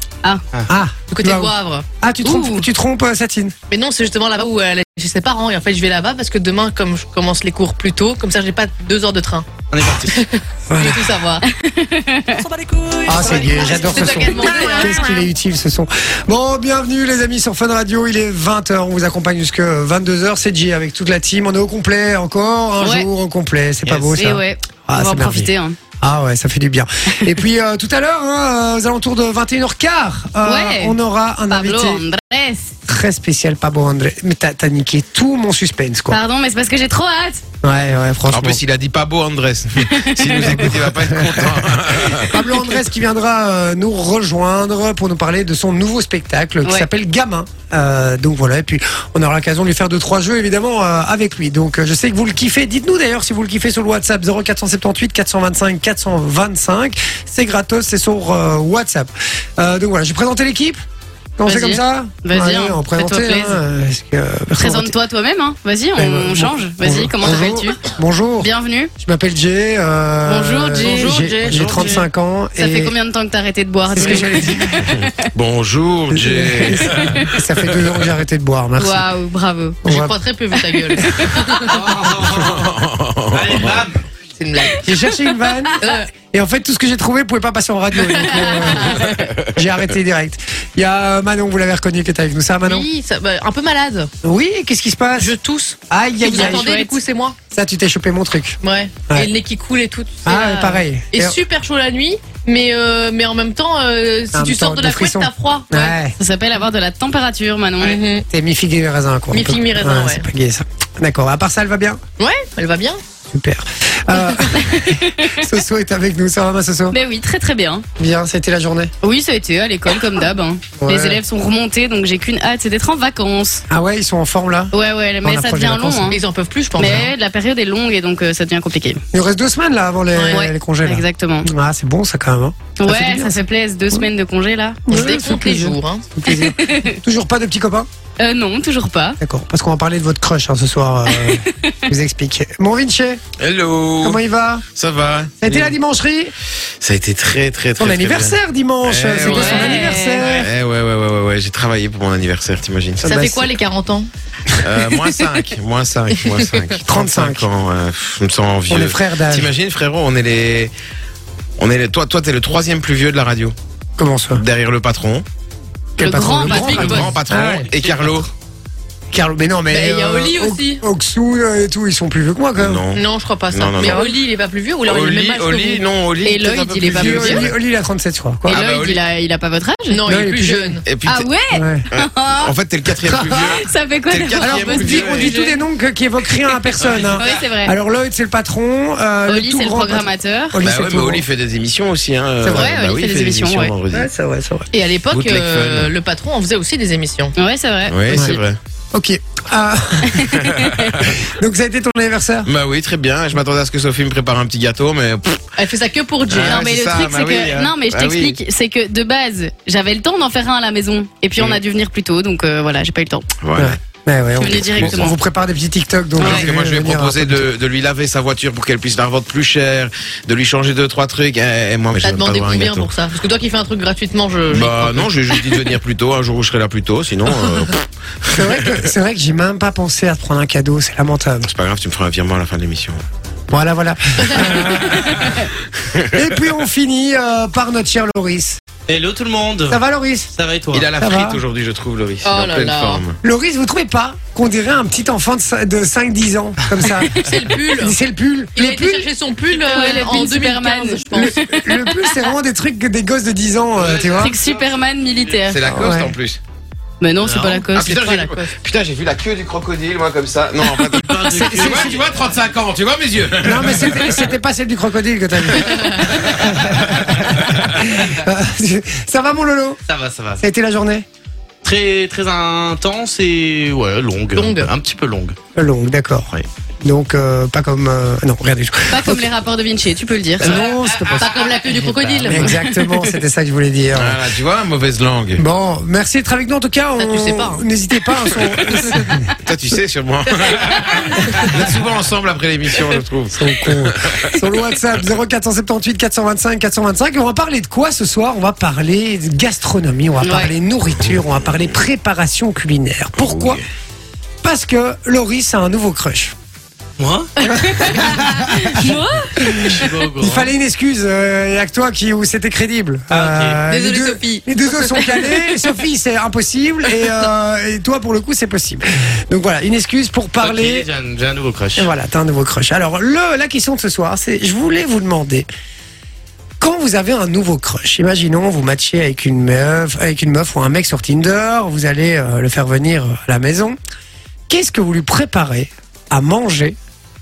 ah, Du côté Là de où- Wavre. ah, tu trompes, Ouh. tu trompes euh, Satine. Mais non, c'est justement là-bas où euh, elle est chez ses parents. Et en fait, je vais là-bas parce que demain, comme je commence les cours plus tôt, comme ça, j'ai pas deux heures de train. On est parti. Je veux tout savoir. Ah, c'est gay, j'adore ce C'est son. toi qui as demandé, hein. Qu'est-ce qu'il est utile ce son. Bon, bienvenue les amis sur Fun Radio, il est 20h, on vous accompagne jusque 22h, c'est J avec toute la team, on est au complet encore, un Ouais. jour au complet, c'est pas Yes. beau Et ça. ouais, Ah, on va en c'est merveilleux. profiter. hein. Ah ouais, ça fait du bien. Et puis euh, tout à l'heure, hein, euh, aux alentours de 21h15, euh, Ouais. on aura un Pablo invité Andrés. très spécial, Pablo André. Mais t'as t'as niqué tout mon suspense quoi. Pardon, mais c'est parce que j'ai trop hâte. Ouais, ouais, franchement. En plus, il a dit pas beau Andrés. S'il nous écoute, il va pas être content. Pablo Andrés qui viendra euh, nous rejoindre pour nous parler de son nouveau spectacle qui Ouais. s'appelle Gamin. Euh, donc voilà, et puis on aura l'occasion de lui faire deux trois jeux évidemment euh, avec lui. Donc euh, je sais que vous le kiffez. Dites-nous d'ailleurs si vous le kiffez sur le WhatsApp 0478 425 425. C'est gratos, c'est sur euh, WhatsApp. Euh, donc voilà, j'ai présenté l'équipe. On fait Vas-y. comme ça Vas-y, Allez, hein, hein, on fais-toi présente. plaisir. Présente-toi toi-même, hein. Eh Vas-y, on, on change. Vas-y, comment t'appelles-tu ben, Bonjour. Bienvenue. Je m'appelle Jay. euh, Bonjour, Jay. j'ai- Bonjour, Jay. J'ai Bonjour, 35 ans. Ça et- fait combien de temps que t'as arrêté de boire C'est ce que dis-nous j'allais dire. Bonjour, Jay. Ça fait deux ans que j'ai arrêté de boire, merci. Waouh, bravo. On Je va- crois très peu vu ta gueule. C'est une blague. J'ai cherché une vanne Euh, et en fait tout ce que j'ai trouvé pouvait pas passer en radio. donc, euh, j'ai arrêté direct. Il y a euh, Manon, vous l'avez reconnu, qui est avec nous. Ça, Manon oui, ça- bah, un peu malade. Oui, qu'est-ce qui se passe Je tousse. Aïe, Si vous aïe, aïe. entendez, du coup, c'est moi. Ça, tu t'es chopé mon truc. Ouais. Ouais. Et le nez qui coule et tout. tu sais, Ah, là. pareil. Et Et- super chaud la nuit, mais, euh, mais en même temps, euh, si En tu même sors temps, de des la couette, frissons. t'as froid. Ouais. Ça s'appelle avoir de la température, Manon. Mhm. T'es mi figue et raisin, quoi. Mi-figue, mi-raisin, ouais. C'est pas gay, ça. D'accord. À part ça, elle va bien Ouais, elle va bien. Super. Euh, Soso est avec nous. Ça va, ma Soso Ben oui, très très bien. Bien, c'était la journée. Oui, ça a été à l'école comme d'hab. hein. Ouais. Les élèves sont remontés, donc j'ai qu'une hâte, c'est d'être en vacances. Ah ouais, ils sont en forme là Ouais, ouais, On mais ça approche des devient vacances, long. hein. Mais ils en peuvent plus, je pense. Mais la période est longue et donc euh, ça devient compliqué. Il nous reste deux semaines là avant les, Ouais. les congés. Là. Exactement. Ah, c'est bon ça quand même. hein. Ça fait du Ouais, bien, ça se plaise, deux semaines de congé là. On se Ouais, ça fait décompte les plaisir. jours. Hein. Ça fait plaisir. Toujours pas de petits copains Euh, non, toujours pas. D'accord, parce qu'on va parler de votre crush hein, ce soir. euh, je vous explique. Mon Vinci, Hello. comment il va Ça va Ça a été la dimancherie Ça a été très, très, très. Ton très anniversaire dimanche, Eh c'était son ouais. bien. anniversaire. Eh ouais, ouais, ouais, ouais, ouais. j'ai travaillé pour mon anniversaire, t'imagines ça Ça bah, fait c'est- quoi les 40 ans Euh, Moins 5, moins 5, moins 5. 35. ans, ouais. Pff, je me sens On est vieux. frères d'âge. T'imagines, frérot, on est les. On est les... Toi, toi, t'es le troisième plus vieux de la radio. Comment ça Derrière le patron, Quel Le patron grand Le patron. le Big grand boss. patron Ah ouais. et Carlo. Carlo, mais non, mais. Mais il y a Oli euh, aussi. Ox- Oxou euh, et tout, ils sont plus vieux que moi quand même. Non. Non, je crois pas ça. Non, non, mais non. Oli, il est pas plus vieux ou alors il est Oli, le même âge Oli, que vous non, Oli. Et peut-être un Lloyd, peu il est plus pas Oli, vieux. plus Oli, Oli, il a 37, je crois. Quoi. Et Ah bah, Lloyd, Oli. il, a, il a pas votre âge Non, il est plus jeune. Et puis, Ah t'es- ouais Ouais. Ah. en fait, t'es le quatrième plus vieux. Ça fait quoi T'es le d'avoir Alors, quatrième on plus dit, vieux. on dit tous des noms que- qui évoquent rien à personne. hein. Oui, c'est vrai. Alors, Lloyd, c'est le patron. euh, Oli, tout c'est le grand patron. programmateur. Oli, Bah c'est ouais, le mais tout Oli fait des émissions aussi. Hein. C'est vrai, Bah Oli oui, fait des émissions, ouais. vendredi. grand. Ouais, c'est vrai, c'est vrai. Et à l'époque, Bootleg euh, fun. le patron en faisait aussi des émissions. Ouais, c'est vrai. Ouais, c'est Aussi. vrai. Ok. Ah. Donc, ça a été ton anniversaire Bah oui, très bien. Je m'attendais à ce que Sophie me prépare un petit gâteau, mais pff, Elle fait ça que pour Jay. Ah, non, mais c'est le ça, truc, bah c'est oui, que. hein. Non, mais je Bah t'explique, c'est que de base, j'avais le temps d'en faire un à la maison. Et Mm. puis, on a dû venir plus tôt, donc euh, voilà, j'ai pas eu le temps. voilà. Ouais, Bah ouais, on, Venez directement. on vous prépare des petits TikTok. Donc euh, Alors que moi, je lui ai venir hein, proposé de, de lui laver sa voiture pour qu'elle puisse la revendre plus cher, de lui changer deux, trois trucs. Eh, eh, moi, mais je T'as veux pas demandé avoir un combien gâteau. pour ça Parce que toi qui fais un truc gratuitement, je. je- Bah non, j'ai juste dit de venir plus tôt, un jour où je serai là plus tôt, sinon, euh, pff, C'est vrai que c'est vrai que j'ai même pas pensé à te prendre un cadeau, c'est lamentable. c'est pas grave, tu me feras un virement à la fin de l'émission. Voilà, voilà. Euh, Et puis on finit euh, par notre cher Loris. Hello tout le monde Ça va Loris Ça va et toi Il a la Ça va frite aujourd'hui, je trouve, Loris. Il est Oh en là pleine là. forme. Loris, vous trouvez pas qu'on dirait un petit enfant de cin- de 5-10 ans comme ça C'est le pull. C'est le pull. Il a Le été pull, chercher son pull euh, Ouais, le en pull Superman. 2015, je pense. le pull, c'est vraiment des trucs que des gosses de 10 ans, euh, tu vois. Truc Superman militaire. Ah. C'est la coste Ouais. en plus. Mais non, c'est Non. pas la Ah cause. putain, j'ai- putain, j'ai vu la queue du crocodile, moi, comme ça. Non, en fait, Pas de tu vois, tu vois, 35 ans, tu vois mes yeux. Non, mais c'était c'était pas celle du crocodile que t'as vu. ça va mon Lolo Ça va, ça va. Ça a été la journée très très intense et ouais longue, Longue. un petit peu longue. Longue, d'accord. Oui. Donc, euh, pas comme. euh, non, rien du tout. Pas comme les rapports de Vinci, tu peux le dire. Non, c'était pas ça. Pas comme la queue du crocodile. Mais Exactement, c'était ça que je voulais dire. Voilà, Ah, tu vois, mauvaise langue. Bon, merci d'être avec nous en tout cas. Ça, tu on- sais pas, hein. N'hésitez pas. hein, son- Toi, tu sais sûrement. On est souvent ensemble après l'émission, je trouve. son con. Sur le WhatsApp 0478 425 425. Et on va parler de quoi ce soir On va parler de gastronomie, on va Ouais. parler nourriture, on va parler préparation culinaire. Pourquoi Parce que Loris a un nouveau crush. Moi Moi Je suis pas au Il courant. fallait une excuse, euh, il y a que toi qui, où c'était crédible. hein. Ah, Euh, Désolée, les deux- Sophie. Les deux autres sont calés. Sophie, c'est impossible. Et, euh, et toi, pour le coup, c'est possible. Donc voilà, une excuse pour parler. Ok, j'ai un, j'ai un nouveau crush. Et voilà, t'as un nouveau crush. Alors, le, la question de ce soir, c'est je voulais vous demander. Quand vous avez un nouveau crush, imaginons vous matchez avec une meuf, avec une meuf ou un mec sur Tinder, vous allez euh, le faire venir à la maison. Qu'est-ce que vous lui préparez à manger